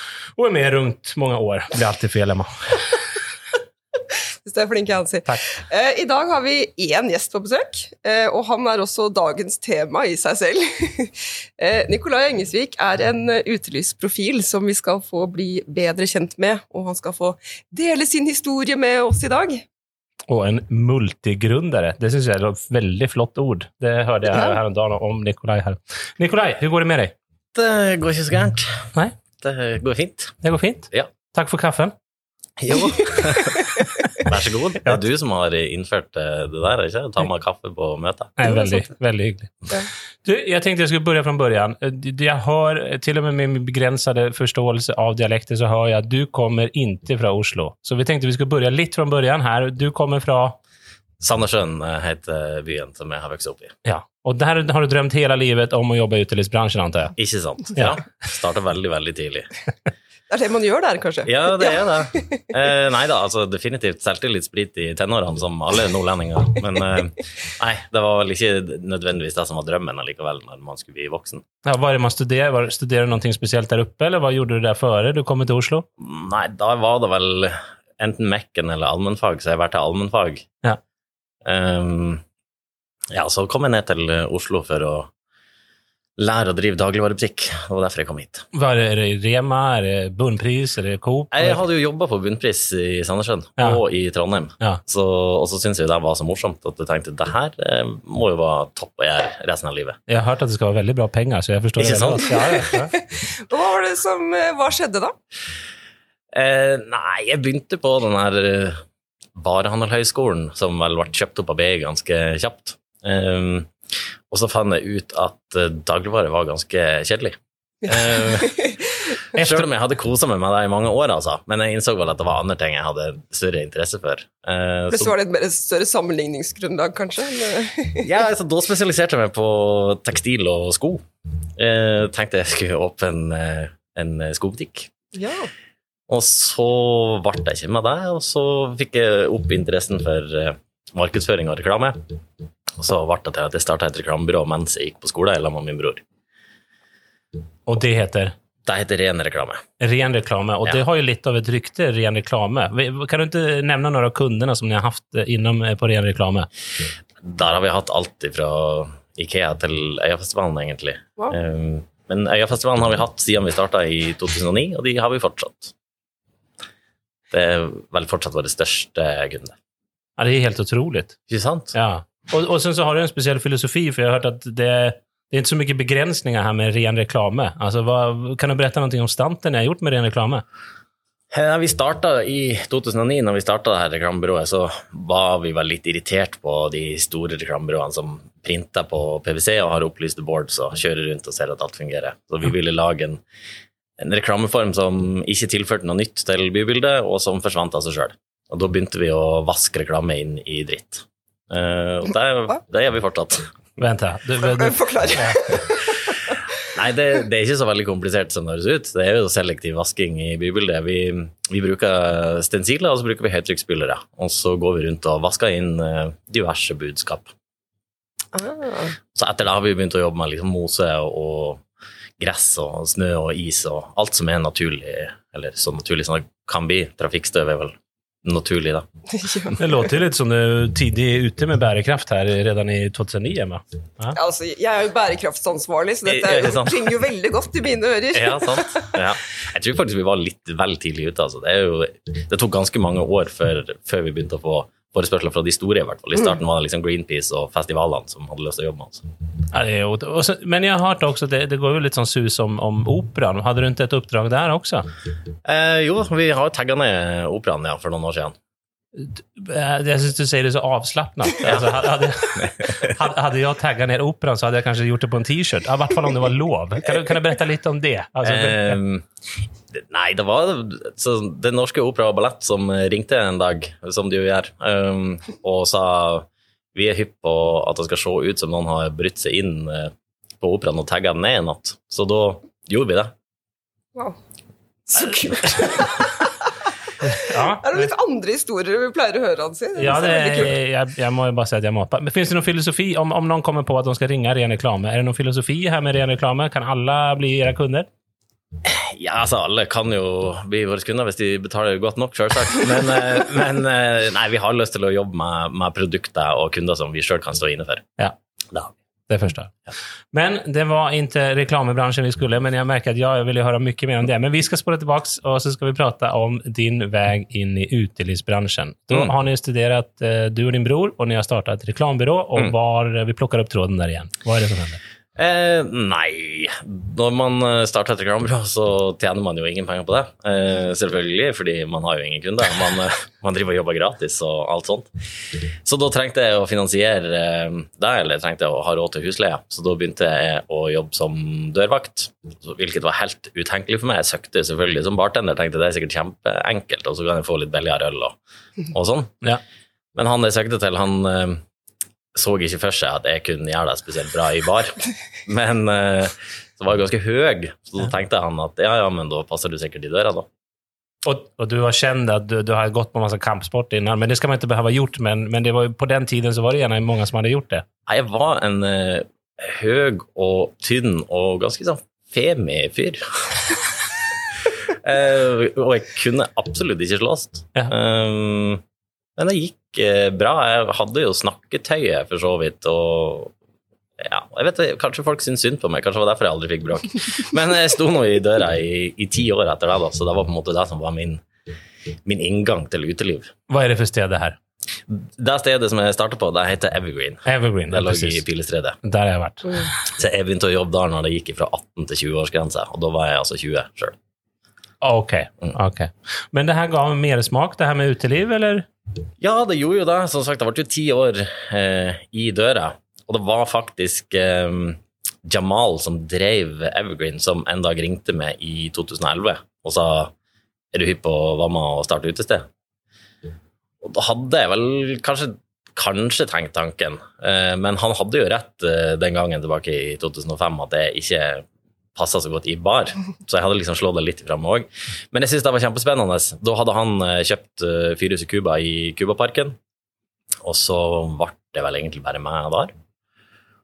og er med rundt mange år. Det blir alltid feil, Emma. Hvis det er flink, Hansi. Takk. Eh, I dag har vi én gjest på besøk, eh, og han er også dagens tema i seg selv. eh, Nikolai Engesvik er en utelysprofil utelivsprofil som vi skal få bli bedre kjent med, og han skal få dele sin historie med oss i dag. Og en multigründere. Det syns jeg er et veldig flott ord. Det hørte jeg her, her en dag om Nikolai her. Nikolai, hvordan går det med deg? Det går ikke så gærent. Nei, Det går fint. det går fint? Ja. Takk for kaffen. Jo. Vær så god. Det er du som har innført eh, det der, ikke? Ta med kaffe på møtet. Nei, veldig, veldig hyggelig. Du, jeg tenkte jeg skulle begynne fra början. Jeg har, til hör, eh, till och med med min begrensede forståelse av dialekter, så hører jeg at du kommer ikke fra Oslo. Så vi tenkte vi skulle begynne litt fra början her. Du kommer fra Sandnessjøen eh, heter byen som jeg har vokst opp i. Ja. Og der har du drømt hele livet om å jobbe i utelivsbransjen, antar jeg? Ikke sant? Ja. Ja. Starta veldig, veldig tidlig. Det er det man gjør der, kanskje? Ja, det er det. Eh, nei da, altså definitivt selvtillitssprit i tenårene, som alle nordlendinger. Men eh, nei, det var vel ikke nødvendigvis det som var drømmen allikevel, når man skulle bli voksen. Ja, var det man studerer, Var, studerar du noe spesielt der oppe, eller hva gjorde du der før du kom til Oslo? Nei, da var det vel enten Mekken eller allmennfag, så jeg valgte allmennfag. Ja. Um, ja, så kom jeg ned til Oslo for å lære å drive dagligvarebutikk. Det var derfor jeg kom hit. Var det, Rema, er det Bunnpris, eller det Coop? Jeg hadde jo jobba på Bunnpris i Sandnessjøen Ja. og i Trondheim, Ja. så, og så syntes jeg det var så morsomt at jeg tenkte det her eh, må jo være topp å gjøre resten av livet. Jeg har hørt at det skal være veldig bra penger, så jeg forstår Ikke sant? det. ja, ja. Og Hva var det som eh, Hva skjedde da? Eh, nei, jeg begynte på den her Varehandelhøgskolen, som vel ble kjøpt opp av BI ganske kjapt. Ehm, og så fant jeg ut at eh, dagligvare var ganske kjedelig. Eh, Selv om jeg hadde kosa meg med det i mange år, altså. Men jeg innså vel at det var andre ting jeg hadde større interesse for. Uh, så, var det et mer større sammenligningsgrunnlag, kanskje? ja, altså, da spesialiserte jeg meg på tekstil og sko. Uh, tenkte jeg skulle åpne en, en skobutikk. Ja. Og så ble jeg ikke med det, og så fikk jeg opp interessen for markedsføring og reklame. Og så ble det til at jeg starta et reklamebyrå mens jeg gikk på skole sammen med min bror. Og det heter? Det heter Ren reklame. Ren reklame. og Ja. det har jo litt av et rykte, ren reklame. Kan du ikke nevne noen av kundene som ni har haft innom eh, på ren reklame? Der har vi hatt alt fra Ikea til Øyafestivalen, egentlig. Wow. Eh, Men Øyafestivalen har vi hatt siden vi starta i 2009, og de har vi fortsatt. Det er vel fortsatt vår største kunde. Ja, det er helt utrolig. Ikke sant? Ja. Och, och sen så har du en speciell filosofi, för jag har hört att det, det är inte så mycket begränsningar här med ren reklame. Alltså, vad, kan du berätta någonting om stanten ni har gjort med ren reklame? Ja, Vi starta I 2009, når vi starta det her reklamebyrået, så var vi vel litt irritert på de store reklamebyråene som printer på PwC og har opplyste boards og kjører rundt og ser at alt fungerer. Så vi ville lage en, en reklameform som ikke tilførte noe nytt til bybildet, og som forsvant av seg sjøl. Og da begynte vi å vaske reklame inn i dritt. Eh, og det, det gjør vi fortsatt. Vänta. Du, du, Forklar. Nei, det, det er ikke så veldig komplisert som det høres ut. Det er jo selektiv vasking i bybildet. Vi, vi bruker stensiler, og så bruker vi høytrykksspylere. Og så går vi rundt og vasker inn eh, diverse budskap. Ah. Så etter det har vi begynt å jobbe med liksom mose og, og gress og snø og is og alt som er naturlig, eller så naturlig som det kan bli. Trafikkstøv er vel naturlig, da. Det låter litt lite som du är tidigt ute med bærekraft her redan i 2009, Emma. Ja. Altså, jeg er jo bærekraftsansvarlig, så dette er klinger jo veldig godt i mine ører. Ja, sant. Ja. Jeg tror faktisk vi var litt vel tidlig ute. Altså. Det, er jo, det tok ganske mange år før, før vi begynte å få forespørsler fra de store. I hvert fall. I starten var det liksom Greenpeace og festivalene som hadde lyst til å jobbe med oss. Ja, ot- och men jeg har hørt også, det, det går jo litt sånn sus om, om operan. Hadde du ikke et oppdrag der også? Eh, jo, vi har tagga ned operaen ja, for noen år siden. Eh, Jag syns du sier det så avslappnat. Altså, hadde, hadde, jeg tagga ned operaen, operan så hadde jeg kanskje gjort det på en t-shirt. I hvert fall om det var lov. Kan du, kan du berätta litt om det? Altså, um, nei, det var så Det Norske Opera og Ballett som ringte en dag, som de jo gjør, um, og sa vi er hypp på at det skal se ut som noen har brutt seg inn eh, på operaen og tagga den ned en natt. Så da gjorde vi det. Wow. Så kult. Ja, Er det litt andre historier vi pleier å høre han si? ja det, jeg, jeg må jo bare si at jeg må Men Fins det noen filosofi om, om noen kommer på at de skal ringe ren reklame? Er det noen filosofi her med ren reklame? Kan alle bli deres kunder? Ja, altså, alle kan jo bli våre kunder hvis de betaler godt nok, selvsagt. Men, eh, men eh, nei, vi har lyst til å jobbe med, med produkter og kunder som vi sjøl kan stå inne for. Ja. Vi. Det förstår jag. Men det var inte reklambranschen vi skulle, men jag märker att jag vill ju höra mycket mer om det. Men vi ska spåra tilbake, och så ska vi prata om din väg in i utelivsbranschen. Då Mm. har ni studerat, eh, du och din bror, och ni har startat reklambyrå och Mm. var, vi plockar upp tråden där igen. Vad är det som händer? Eh, nei, når man starter starter Grand Prix, så tjener man jo ingen penger på det. Eh, selvfølgelig, fordi man har jo ingen kunder. Man, eh, man driver og jobber gratis og alt sånt. Så da trengte jeg å finansiere eh, det, eller jeg å ha råd til husleie. Så da begynte jeg å jobbe som dørvakt, hvilket var helt utenkelig for meg. Jeg søkte selvfølgelig som bartender, tenkte det er sikkert kjempeenkelt, og så kan jeg få litt billigere øl og, og sånn. Ja. Men han jeg søkte til, han eh, så ikke for seg at jeg kunne gjøre det spesielt bra i bar. Men eh, så var jeg ganske høy, så da tenkte han at ja, ja, men da passer du sikkert i døra, da. Og, og du har kjent at du, du har gått på masse kampsport innan, men det skal man ikke behøve gjort. Men, men det var, på den tiden så var det gjerne mange som hadde gjort det. Jeg var en uh, høy og tynn og ganske sånn femi fyr. uh, og jeg kunne absolutt ikke slåss. Ja. Eh, men det gikk eh, bra. Jeg hadde jo snakketøyet, for så vidt, og ja, jeg vet Kanskje folk syntes synd på meg, kanskje det var derfor jeg aldri fikk bråk. Men jeg sto nå i døra i, i ti år etter det, da, så det var på en måte det som var min, min inngang til uteliv. Hva er det for stedet her? Det stedet som jeg starta på, det heter Evergreen. Evergreen. Det lå i. Pilestredet. Der har jeg vært. Så jeg begynte å jobbe der når det gikk fra 18 til 20-årsgrense, og da var jeg altså 20 sjøl. Okay, ok. Men det her ga mer smak, det her med uteliv, eller? Ja, det gjorde jo det. Som sagt, det ble jo ti år eh, i døra, og det var faktisk eh, Jamal som drev Evergreen, som en dag ringte meg i 2011 og sa er du hypp på å være med og starte utested? Og da hadde jeg vel kanskje, kanskje tenkt tanken, eh, men han hadde jo rett eh, den gangen tilbake i 2005 at jeg ikke passa så godt i bar, så jeg hadde liksom slått det litt fram òg. Men jeg syns det var kjempespennende. Da hadde han eh, kjøpt uh, Fyrhuset Cuba i Cubaparken, og så ble det vel egentlig bare meg der.